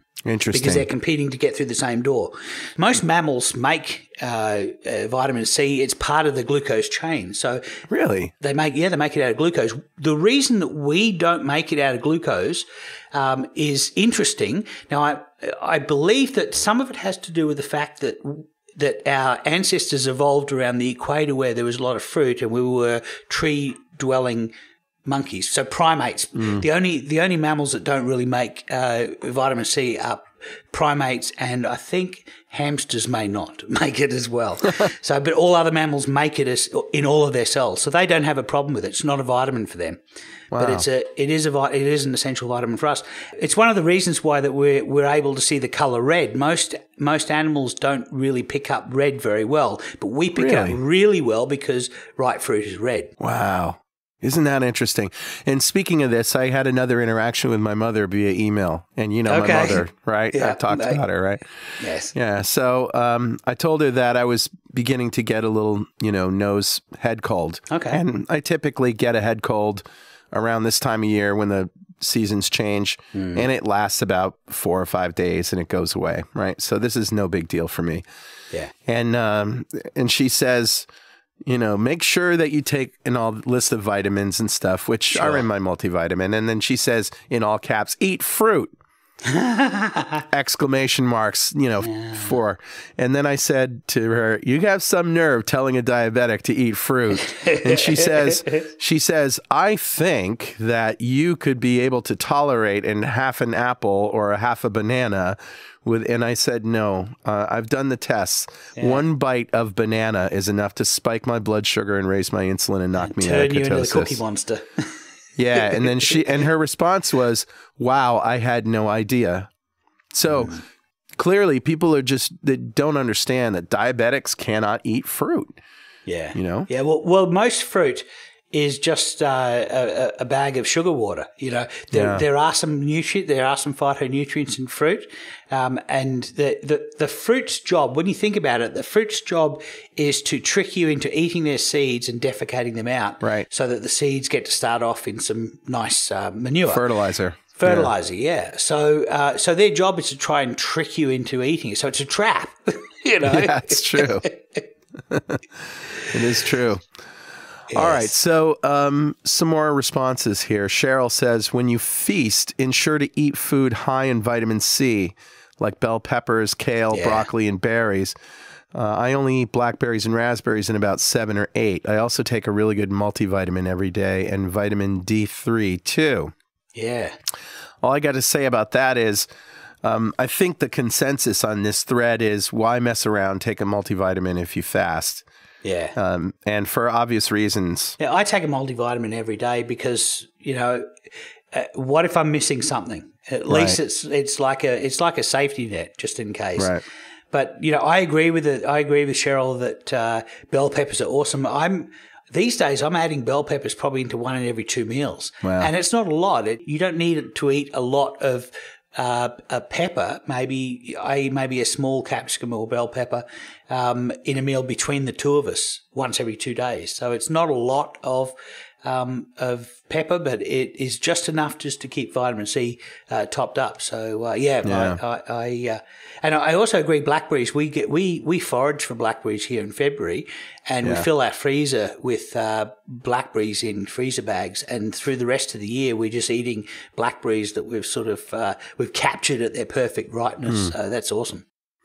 Interesting. because they're competing to get through the same door. Most mammals make uh, uh, vitamin C; it's part of the glucose chain. So really? they make yeah, they make it out of glucose. The reason that we don't make it out of glucose um, is interesting. Now, I I believe that some of it has to do with the fact that that our ancestors evolved around the equator where there was a lot of fruit and we were tree dwelling monkeys. So primates. The only the only mammals that don't really make uh, vitamin C are primates, and I think hamsters may not make it as well. so, but all other mammals make it as in all of their cells, so they don't have a problem with it. It's not a vitamin for them. But it's a it is a it is an essential vitamin for us. It's one of the reasons why that we're we're able to see the color red. Most most animals don't really pick up red very well, but we pick up Really? really well because ripe fruit is red. Wow. Isn't that interesting? And speaking of this, I had another interaction with my mother via email. And you know Okay. my mother, right? Yeah, I talked I- about her, right? Yes. Yeah. So um, I told her that I was beginning to get a little, you know, nose head cold. Okay. And I typically get a head cold around this time of year when the seasons change Hmm. and it lasts about four or five days and it goes away. Right. So this is no big deal for me. Yeah. And um, and she says, you know, make sure that you take an all list of vitamins and stuff, which are in my multivitamin. And then she says in all caps, eat fruit. exclamation marks, you know, for. And then I said to her, "You have some nerve telling a diabetic to eat fruit." And she says, "She says I think that you could be able to tolerate in half an apple or a half a banana." With and I said, "No, uh, I've done the tests. One bite of banana is enough to spike my blood sugar and raise my insulin and knock me out Turn of you into the ketosis." cookie monster. Yeah, and then she and her response was, "Wow, I had no idea." So Mm. clearly, people are just they don't understand that diabetics cannot eat fruit. Yeah. You know? Yeah. Well, well, most fruit is just uh, a, a bag of sugar water. You know, there, Yeah. there are some nutrient, there are some phytonutrients in fruit, um, and the, the the fruit's job. When you think about it, the fruit's job is to trick you into eating their seeds and defecating them out, Right. So that the seeds get to start off in some nice uh, manure. Fertilizer. Fertilizer, yeah. So, uh, so their job is to try and trick you into eating it. So it's a trap, you know. Yeah, true. it is true. All right, so um, some more responses here. Cheryl says, when you feast, ensure to eat food high in vitamin C, like bell peppers, kale, Yeah. broccoli, and berries. Uh, I only eat blackberries and raspberries in about seven or eight. I also take a really good multivitamin every day and vitamin D3 too. Yeah. All I got to say about that is, um, I think the consensus on this thread is why mess around? Take a multivitamin if you fast, Yeah. um, and for obvious reasons. Yeah, I take a multivitamin every day because you know, uh, what if I'm missing something? At least Right. it's it's like a it's like a safety net just in case. Right. But you know, I agree with it. I agree with Cheryl that uh, bell peppers are awesome. I'm these days I'm adding bell peppers probably into one in every two meals, Wow. and it's not a lot. It, you don't need to eat a lot of. Uh, a pepper, maybe I maybe a small capsicum or bell pepper, um, in a meal between the two of us once every two days. So it's not a lot of um, of pepper, but it is just enough just to keep vitamin C uh, topped up. So uh, yeah, Yeah. I, I, I uh, and I also agree. Blackberries, we get we we forage for blackberries here in February, and we fill our freezer with uh, blackberries in freezer bags. And through the rest of the year, we're just eating blackberries that we've sort of uh, we've captured at their perfect ripeness. So that's awesome.